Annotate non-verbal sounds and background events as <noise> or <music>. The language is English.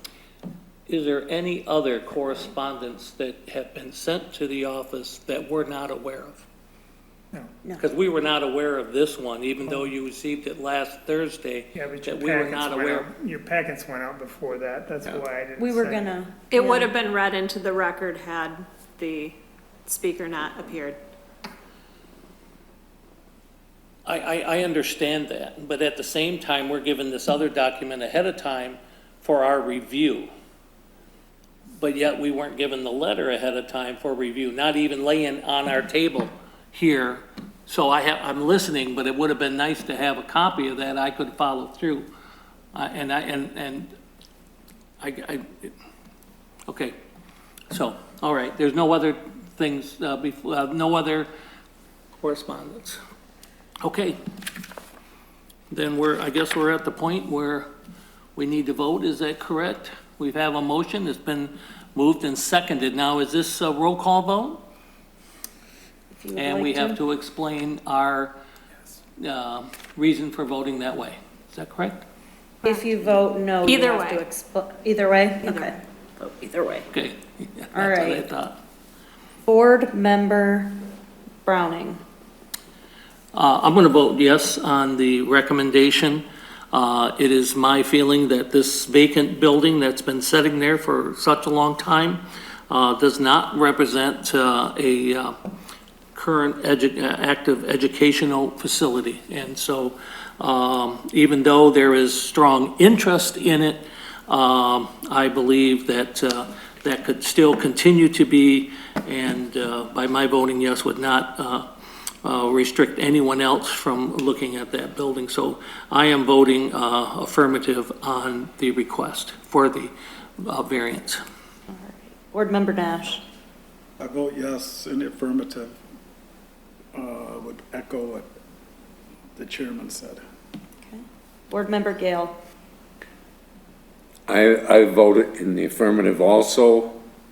Is there any other correspondence that have been sent to the office that we're not aware of? No. Because we were not aware of this one, even though you received it last Thursday. Yeah, but your That we were packets not went out, aware. your packets went out before that, that's Yeah. why I didn't. We were send- gonna. It would have been read into the record had the speaker not appeared. I, I, I understand that, but at the same time, we're given this other document ahead of time for our review. But yet we weren't given the letter ahead of time for review, not even laying on our table here. So I have, I'm listening, but it would have been nice to have a copy of that I could follow through. I and I, and, and I, I, it- okay. So, all right, there's no other things, uh, before, uh, no other correspondence. Okay. Then we're, I guess we're at the point where we need to vote, is that correct? We have a motion, it's been moved and seconded. Now, is this a roll call vote? if you would And like we have to explain our uh, reason for voting that way. Is that correct? If you vote no, you Either have to way. expl, either way? Either Okay. Vote Either way. Okay. <laughs> That's what All I right. thought. Board member Browning. Uh, I'm going to vote yes on the recommendation. Uh, It is my feeling that this vacant building that's been sitting there for such a long time uh, does not represent uh, a uh, current edu- uh, active educational facility. And so um, even though there is strong interest in it, um, I believe that uh, that could still continue to be, and uh, by my voting yes would not uh, uh, restrict anyone else from looking at that building. So I am voting uh, affirmative on the request for the uh, variance. Board member Nash. I vote yes in the affirmative, uh, would echo what the chairman said. Board member Gale. I, I voted in the affirmative also.